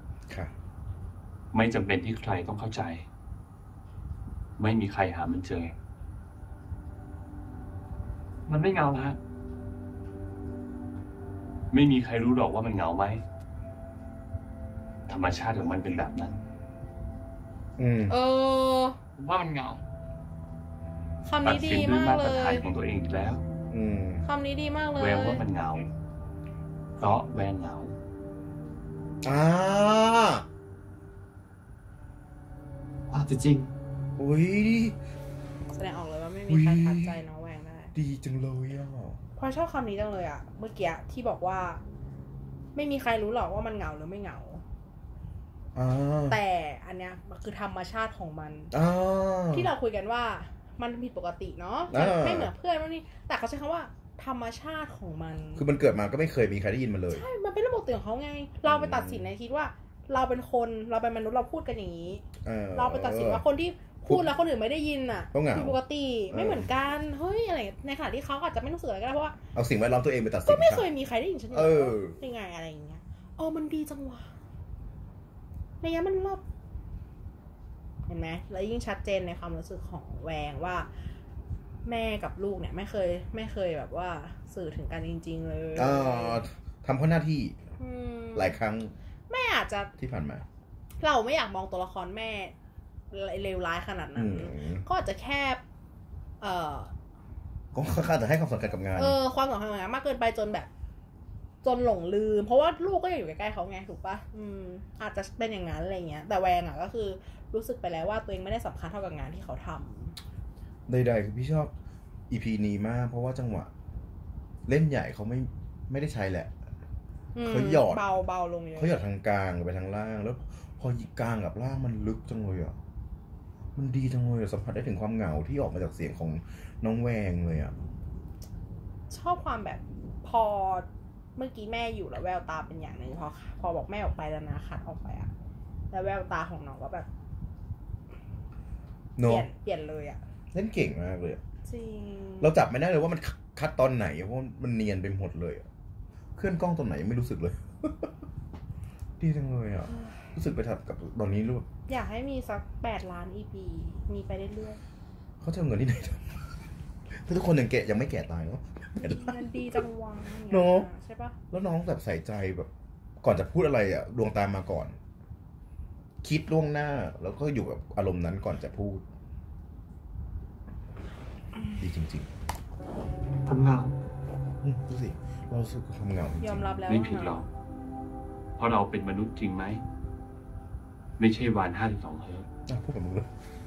ค่ะ ไม่จำเป็นที่ใครต้องเข้าใจ ไม่มีใครหามันเจอ มันไม่เงาแล้วฮะไม่มีใครรู้หรอกว่ามันเหงาไหม ธรรมชาติของมันเป็นแบบนั้น อืม เออผมว่ามันเหงาคำตัดนี้ดีสินด้วมายกมาตเลรฐานยของตัวเองอีกแล้ว อืม คำนี้ดีมากเลย แววว่ามันเหงา เพราะแววเหงา อ่าอาจจะจริง อุ้ย แสดงออกเลยว่าไม่อุ๊มียใครทัดใจน้องแหวงได้ดีจังเลยอะพลอยชอบคำนี้จังเลยอะเมื่อกี้ที่บอกว่า ไม่มีใครรู้หรอกว่ามันเหงาหรือไม่เหงาอ่า แต่อันเนี้ยมันคือธรรมชาติของมันอ่าที่เราคุยกันว่ามันผิดปกติเนาะอ่าไม่เหมือนเพื่อนมันนี่แต่เขาใช้คำว่าธรรมชาติของมัน คือมันเกิดมาก็ไม่เคยมีใครได้ยินมันเลยใช่มันเป็นระบบตื่นของเขาไง เราไปตัดสินในคิดว่า เราเป็นคนเราเป็นมนุษย์เราพูดกันอย่างนี้ออเราไปตัดสินว่าคนที่พูดแล้วคนอื่นไม่ได้ยินอะก็เหงาผิดปกติเออไม่เหมือนกันเฮ้ยอะไรในขณะที่เขาอาจจะไม่รู้สึกอะไรก็ได้เพราะว่าเอาสิ่งแวดล้อมตัวเองไปตัดสินก็ไม่ค่ะเคยมีใครได้ยินฉันอยู่เอแล้วอยังไงอะไรอย่างเงี้ยเออมันดีจังวะ ในนี้มันเลิศเห็นไหมแล้วยิ่งชัดเจนในความรู้สึกของแวงว่า แม่กับลูกเนี่ย ไม่เคย ไม่เคยแบบว่าสื่อถึงกันจริง ๆ เลยอ่าทำเพราะหน้าที่อืมหลายครั้ง แม่อาจจะที่ผ่านมา เราไม่อยากมองตัวละครแม่เลวร้ายขนาดนั้อืนมก็อาจจะแค่ เอ่อก็ค่อนข้างจะให้ความสำคัญกับงาน เออ ความสำคัญของงานมากเกินไปจนแบบ จนหลงลืม เพราะว่าลูกก็ยังอยู่ใกล้ๆเขาไงถูกปะอืม อาจจะเป็นอย่างนั้นอะไรเงี้ย แต่แวงอะก็คือรู้สึกไปแล้วว่าตัวเองไม่ได้สำคัญเท่ากับงานที่เขาทำใดๆคือพี่ชอบอีพีนี้มาก เพราะว่าจังหวะ เล่นใหญ่เขาไม่ไม่ได้ใช้แหละอืมเขาหยอดเบาเบาลงเยอะเขาหยอดทางกลางไปทางล่าง แล้ว พอหยิกกลางกับล่างมันลึกจังเลยอะมันดีจังเลยอะสัมผัสได้ถึงความเหงาที่ออกมาจากเสียงของน้องแวงเลยอะชอบความแบบพอ เมื่อกี้แม่อยู่แล้วแววตาเป็นอย่างหนึ่งพอพอบอกแม่ออกไปแล้วนะคัดออกไปอะแล้วแววตาของน้องก็แบบเปเนาะลี่ยนเปลี่ยนเลยอะเล่นเก่งมากเลยอะจริงเราจับไม่ได้เลยว่ามันคัดตอนไหนเพราะมันเนียนไปหมดเลยอะเคลื่อนกล้องตอนไหนยังไม่รู้สึกเลย ดีจังเลยอะ รู้สึกไปทับกับตอนนี้รู้แบบอยากให้มีสักแปดล้าน EP มีไปเรื่อยเขาจะเอาเงินที่ไหนทำถ้าทุกคนยังแกะยังไม่แกะตายเนาะ ๆมันดีจังวังอย่างงี้ยเนอะใช่ปะแล้วน้องแบบใส่ใจแบบ ก่อนจะพูดอะไรอะดวงตามมาก่อน คิดล่วงหน้า แล้วก็อยู่กับอารมณ์นั้นก่อนจะพูด ดีจริงผมเหงาๆอืมดูสิเรารู้สึกความเหงาจริงๆยอมรับแล้วไม่ว่าผิดหรอกเพราะเราเป็นมนุษย์จริงไหม ไม่ใช่วานห้าสิบสองเฮิร์ตซ์อะพูดกับมึงเลย